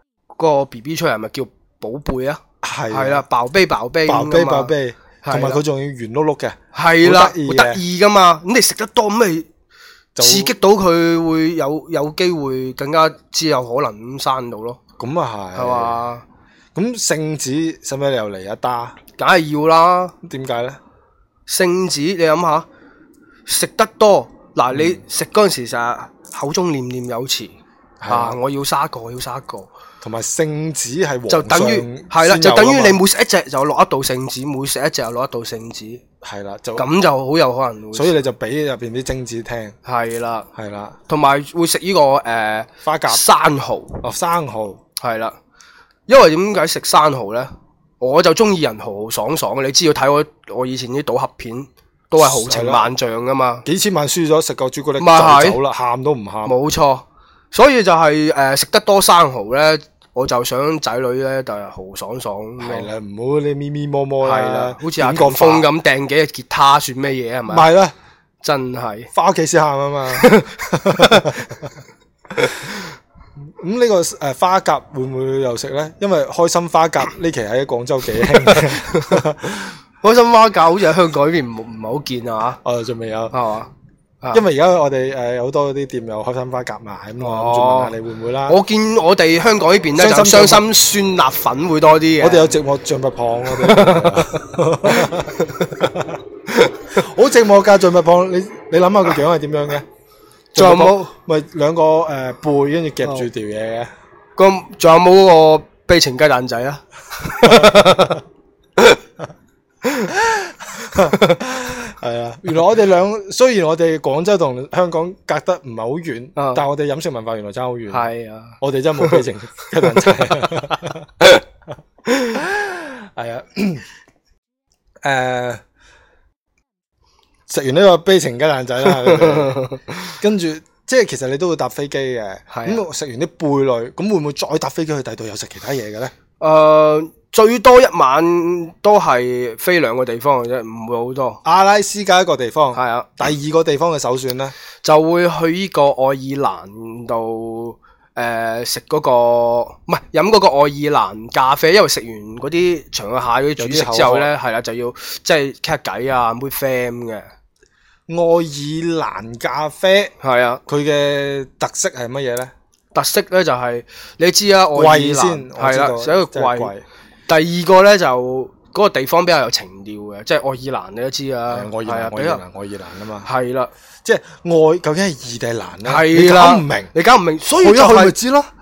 個 B B 出嚟，係咪叫寶貝啊？係係啦，，爆啤爆啤爆咁啊啤㗎嘛爆，啤，同埋係啦佢仲要圓碌碌嘅，係啦，好好得意嘅得意噶嘛。咁你食得多，咁你就刺激到佢會有有機會更加之有可能咁生到咯，咁啊係，係？嘛？咁聖子使唔使又嚟一打？梗係要啦。咁點解咧？聖子，你諗下，食得多嗱，嗯你食嗰陣時就係口中念念有詞係啊啊！我要殺一個，我要殺一個，同埋聖子係皇就上等於係啦，先就有等㗎於嘛你每食一隻就落一道聖子，每食一隻就落一道聖子，係啦，就咁就好有可能會。哦所以你就俾入邊啲精子聽，係啦，係啦，同埋會食呢、個誒、呃花甲生蠔，哦生蠔係啦，因為點解食生蠔咧？我就中意人豪豪爽爽嘅，你知要睇我我以前啲賭俠片都係豪係情啦萬丈噶嘛。幾千萬輸咗食嚿朱古力咪係就走啦，喊都唔喊，冇錯，所以就係誒食得多生蠔咧，我就想仔女咧就係豪爽爽咁咯。係啦，唔好你咪咪摸摸係啦啦，，好似阿點個霆鋒化，咁掟幾隻吉他算咩嘢啊？係咪啊？咪啦，真係翻屋企先喊啊 嘛。咁呢個誒花甲會唔會又食咧？因為開心花甲呢期喺廣州幾興嘅， 開心花架好似喺香港呢邊唔唔係好見啊我仲未有嚇，。係嘛？啊因為而家我哋誒有好多嗰啲店有開心花甲賣，咁我諗住問下你會唔會啦？哦我見我哋香港呢邊咧就傷心傷心酸辣粉會多啲嘅。我哋有寂寞象拔蚌，我哋 好寂寞㗎象拔蚌。你你諗下個樣係點樣嘅？仲有冇哦咪兩個誒、呃背跟住夾住條嘢嘅？咁仲有冇嗰個悲情雞蛋仔啊？ 係啊，原來我哋兩雖然我哋廣州同香港隔得唔係好遠，啊但係我哋飲食文化原來爭好遠。係啊，我哋真係冇悲 情 一陣仔。係啊，诶，食、完呢個悲情雞蛋仔啦， 佢哋跟住即係其實你都會搭飛機嘅。係啊咁我食完啲貝類，咁會唔會再搭飛機去第度又食其他嘢嘅咧？诶、呃最多一晚都係飛兩個地方嘅啫，唔會好多。阿拉斯加一個地方，係啊，第二個地方嘅首選咧，就會去呢個愛爾蘭度诶食嗰個唔係飲嗰個愛爾蘭咖啡，因為食完嗰啲長腳蟹嗰啲主食之後咧，係啦就要即係傾下偈啊，妹 friend 嘅，愛爾蘭咖啡，係啊。佢嘅特色係乜嘢咧？特色咧就係、你知啊，愛爾貴先，蘭我知道係啦，就一個真係貴。第二個咧就嗰、個地方比較有情調嘅，即係愛爾蘭你都知啊，誒愛係爾啊蘭，比愛爾較蘭，愛爾蘭啊嘛，係啦，即係愛究竟係異地蘭咧？你係搞啦，唔明，你搞唔明，所以去就一去咪係知咯。